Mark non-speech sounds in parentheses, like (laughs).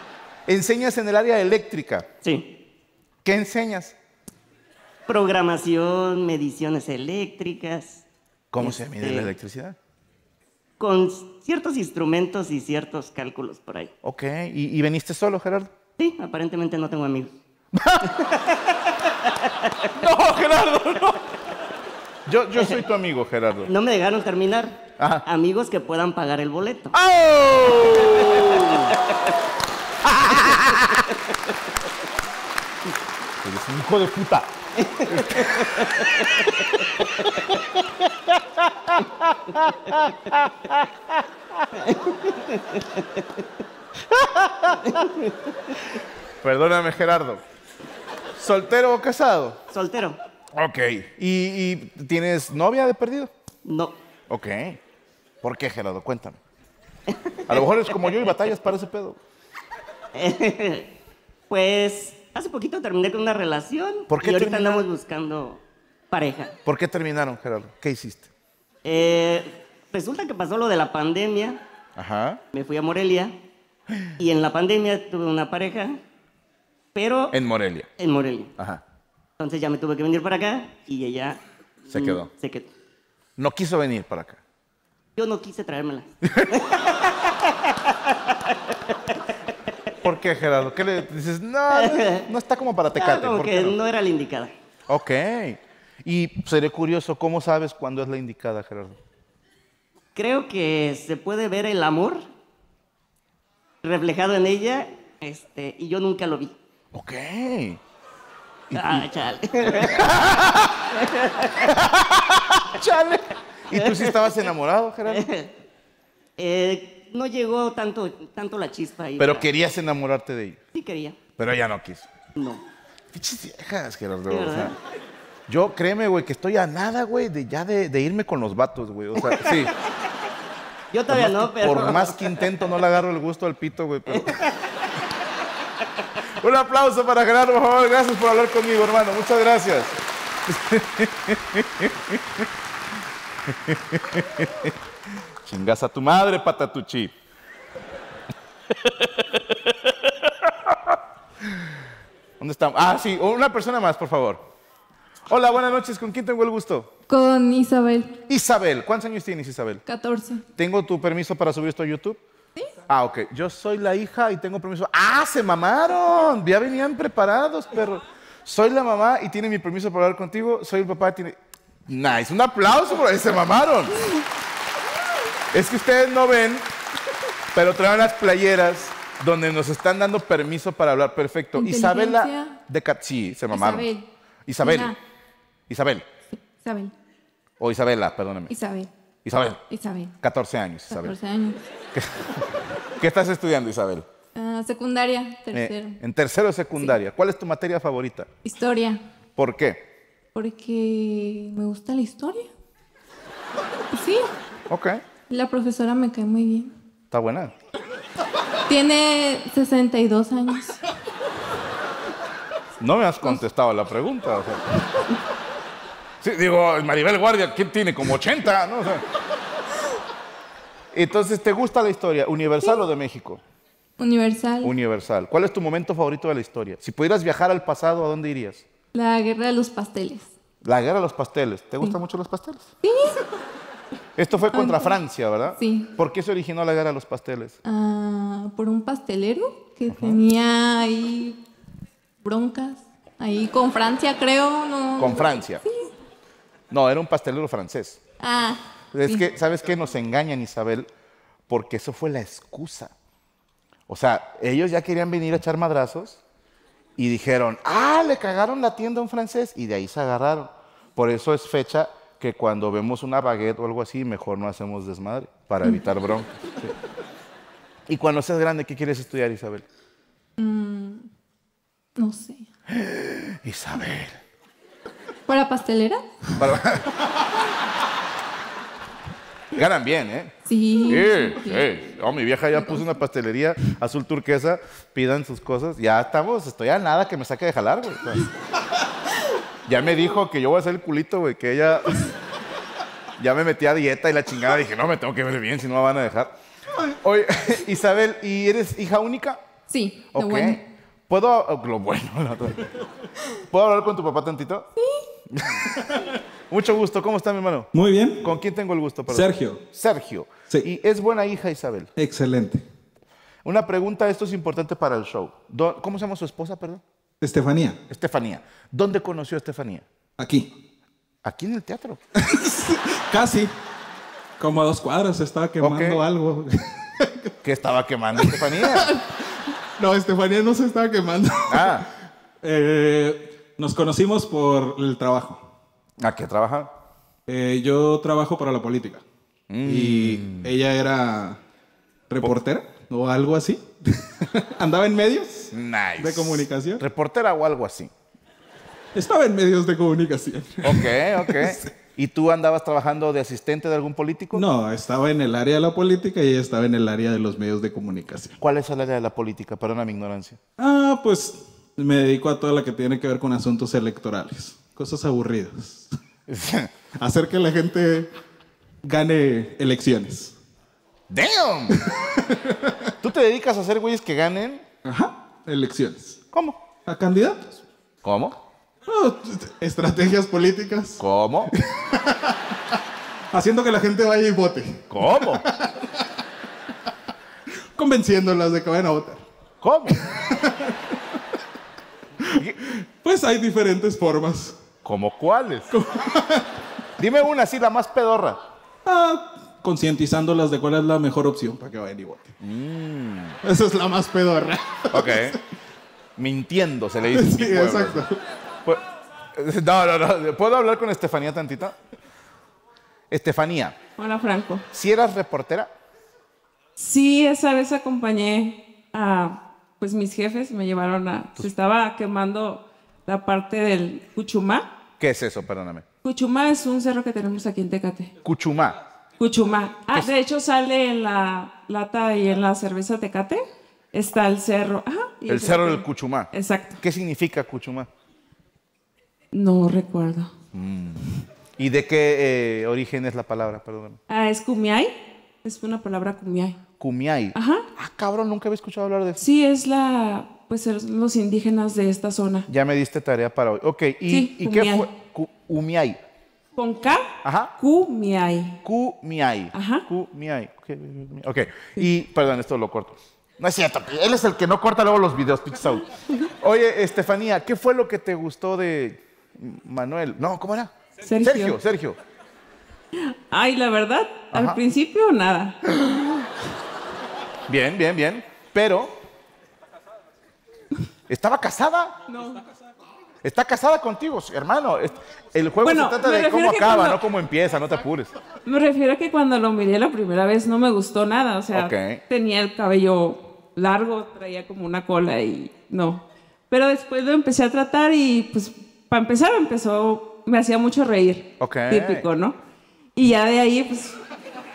enseñas en el área eléctrica. Sí. ¿Qué enseñas? Programación, mediciones eléctricas, ¿Cómo se mide Este- la electricidad? con ciertos instrumentos y ciertos cálculos por ahí. Ok. ¿Y, y veniste (laughs) solo, Gerardo? Sí, aparentemente no tengo amigos. (laughs) No, Gerardo, no. Yo, yo soy tu amigo, Gerardo. Ah. No me dejaron terminar. Ajá. Amigos que puedan pagar el boleto. ¡Au! Eres un hijo de puta. Perdóname, Gerardo. ¿Soltero o casado? Soltero. Ok. ¿Y, y tienes novia de perdido? No. Ok. ¿Por qué, Gerardo? Cuéntame. A lo mejor es como yo y batallas para ese pedo. (laughs) Pues hace poquito terminé con una relación ¿Por qué y ahorita terminaron? andamos buscando pareja. ¿Por qué terminaron, Gerardo? ¿Qué hiciste? Eh, resulta que pasó lo de la pandemia, Ajá. me fui a Morelia y en la pandemia tuve una pareja, pero en, En Morelia. Morelia. Ajá. Entonces ya me tuve que venir para acá y ella Se mm, quedó. se quedó. No quiso venir para acá. Yo no quise traérmela. ¿Por qué, Gerardo? ¿Qué le dices? (laughs) No, no, no está como para tecate. Ah, como ¿Por que qué no? no? era la indicada. Ok. Y seré curioso, ¿cómo sabes cuándo es la indicada, Gerardo? Creo que se puede ver el amor reflejado en ella este, y yo nunca lo vi. Ok. Ah, chale. (laughs) ¡Chale! ¿Y tú sí estabas enamorado, Gerardo? (laughs) Eh, no llegó tanto, tanto la chispa ahí. Pero ¿verdad? querías enamorarte de ella. Sí quería. Pero ella no quiso. No. Pinches viejas, Gerardo. Sí, o sea, ¿verdad? yo, créeme, güey, que estoy a nada, güey, de ya de, de irme con los vatos, güey. O sea, sí. (laughs) Yo todavía por más no, que- pero. Por más que intento, no le agarro el gusto al pito, güey. pero- (laughs) Un aplauso para Gerardo, por favor. Gracias por hablar conmigo, hermano. Muchas gracias. (laughs) Chingas a tu madre, patatuchi. (laughs) ¿Dónde estamos? Ah, sí, una persona más, por favor. Hola, buenas noches. ¿Con quién tengo el gusto? Con Isabel, Isabel. ¿Cuántos años tienes, Isabel? 14. ¿Tengo tu permiso para subir esto a YouTube? Sí. Ah, ok. Yo soy la hija y tengo permiso. ¡Ah, se mamaron! Ya venían preparados, perro. Soy la mamá y tiene mi permiso para hablar contigo. Soy el papá y tiene... Nice. Un aplauso por ahí. Se mamaron. Es que ustedes no ven, pero traen las playeras donde nos están dando permiso para hablar. Perfecto. Isabela Inteligencia. de Cat... Sí, se mamaron. Isabel. Isabel. Mira. Isabel. Isabel, O Isabela, perdóname. Isabel, Isabel. Isabel. 14 años, Isabel. 14 años. ¿Qué estás estudiando, Isabel? Ah, secundaria, Eh, tercero. en tercero de secundaria. ¿Cuál es tu materia favorita? Historia, ¿Por qué? porque me gusta la historia. Pues Sí, Ok, la profesora me cae muy bien. está buena. Tiene 62 años. No me has contestado la pregunta. o sea. Sí, digo, Maribel Guardia, ¿quién tiene? Como 80, ¿no? O sea. Entonces, ¿te gusta la historia? ¿Universal o de México? Universal. Universal. ¿Cuál es tu momento favorito de la historia? Si pudieras viajar al pasado, ¿a dónde irías? la guerra de los pasteles. La guerra de los pasteles. ¿Te gustan mucho los pasteles? Sí. Esto fue contra Francia, ¿verdad? Sí. ¿Por qué se originó la guerra de los pasteles? Ah, por un pastelero que tenía ahí broncas. Ahí con Francia, creo. No. Con Francia. No, era un pastelero francés. Ah, Es que, ¿sabes qué? Nos engañan, Isabel, porque eso fue la excusa. O sea, ellos ya querían venir a echar madrazos y dijeron, ah, le cagaron la tienda a un francés y de ahí se agarraron. Por eso es fecha que cuando vemos una baguette o algo así, mejor no hacemos desmadre para evitar bronca. Sí. Y cuando seas grande, ¿qué quieres estudiar, Isabel? Mm, no sé. Isabel. ¿Para pastelera? Para- Ganan bien, ¿eh? Sí. Sí, sí. Oh, mi vieja ya puso una pastelería azul turquesa, pidan sus cosas. Ya estamos, estoy a nada que me saque de jalar, güey. O sea, ya me dijo que yo voy a hacer el culito, güey, que ella ya me metí a dieta y la chingada. Dije, no, me tengo que ver bien, si no me van a dejar. Oye, (laughs) Isabel, ¿y eres hija única? Sí, lo Ok. bueno. ¿Puedo, oh, lo bueno, la otra. ¿Puedo hablar con tu papá tantito? Sí. (laughs) Mucho gusto, ¿cómo está mi hermano? Muy bien. ¿Con quién tengo el gusto? perdón? Sergio. Sergio. Sí. Y es buena hija Isabel. Excelente. Una pregunta, esto es importante para el show. Do- ¿Cómo se llama su esposa, perdón? Estefanía, Estefanía. ¿Dónde conoció a Estefanía? aquí. Aquí en el teatro. (laughs) Casi. Como a dos cuadras estaba quemando Ok. algo. (laughs) ¿Qué estaba quemando Estefanía? (laughs) no, Estefanía no se estaba quemando. ah, (laughs) Eh, nos conocimos por el trabajo. ¿a qué trabaja? Eh, yo trabajo para la política. Mm. Y ella era reportera o algo así. (laughs) Andaba en medios. Nice. ¿De comunicación? Reportera o algo así. Estaba en medios de comunicación. Ok, ok. (laughs) ¿Y tú andabas trabajando de asistente de algún político? No, estaba en el área de la política y ella estaba en el área de los medios de comunicación. ¿Cuál es el área de la política? Perdona mi ignorancia. Ah, pues me dedico a todo lo que tiene que ver con asuntos electorales. Cosas (laughs) aburridas. Hacer que la gente gane elecciones. (laughs) ¡Damn! ¿Tú te dedicas a hacer güeyes que ganen? Ajá, elecciones. ¿Cómo? A candidatos. ¿Cómo? Ah, estrategias políticas. ¿Cómo? (laughs) Haciendo que la gente vaya y vote. ¿Cómo? (laughs) Convenciéndolas de que vayan a votar. ¿Cómo? (laughs) Pues hay diferentes formas. ¿Cómo cuáles? (laughs) Dime una así, la más pedorra. Ah, concientizándolas de cuál es la mejor opción para que vayan y voten. Mm. Esa es la más pedorra. (laughs) Ok. Mintiendo, se le dice. en mi sí, pueblo. exacto. Pu- No, no, no. ¿Puedo hablar con Estefanía tantito? Estefanía, Hola, Franco. si eras reportera, Sí, esa vez acompañé a, pues mis jefes me llevaron a, se estaba quemando la parte del Cuchumá. ¿qué es eso? Perdóname. Cuchumá es un cerro que tenemos aquí en Tecate. Cuchumá. Cuchumá. Pues Ah, de hecho sale en la lata y en la cerveza Tecate está el cerro. Ajá, y El ese- cerro del Cuchumá. Exacto. ¿Qué significa Cuchumá? No recuerdo. ¿Y de qué eh, origen es la palabra? Perdóname. Ah, es Cumiay. Es una palabra Cumiay. Cumiay. Ajá. Ah, cabrón, nunca había escuchado hablar de eso. Sí, es la, pues es los indígenas de esta zona. Ya me diste tarea para hoy. Ok, ¿y, Sí, ¿y qué Cumiay. fue? Cu- Umiay. Con K, Ajá. Cumiay. Cumiay. Ajá. Cumiay. Ok, Ok, y perdón, esto lo corto. No es cierto, él es el que no corta luego los videos, pinche Saúl. Oye, Estefanía, ¿qué fue lo que te gustó de Manuel? No, ¿cómo era? Sergio. Sergio, Sergio. Ay, la verdad, Ajá. al principio (gasps) nada. Bien, bien, bien. Pero. ¿Estaba casada? No. Está casada contigo, hermano. Es- El juego Bueno, se trata me de cómo refiero a que acaba, cuando- no cómo empieza, no te apures. Me refiero a que cuando lo miré la primera vez no me gustó nada, o sea, Ok. tenía el cabello largo, traía como una cola y no. Pero después lo empecé a tratar y pues para empezar empezó, me hacía mucho reír. Ok. Típico, ¿no? Y ya de ahí pues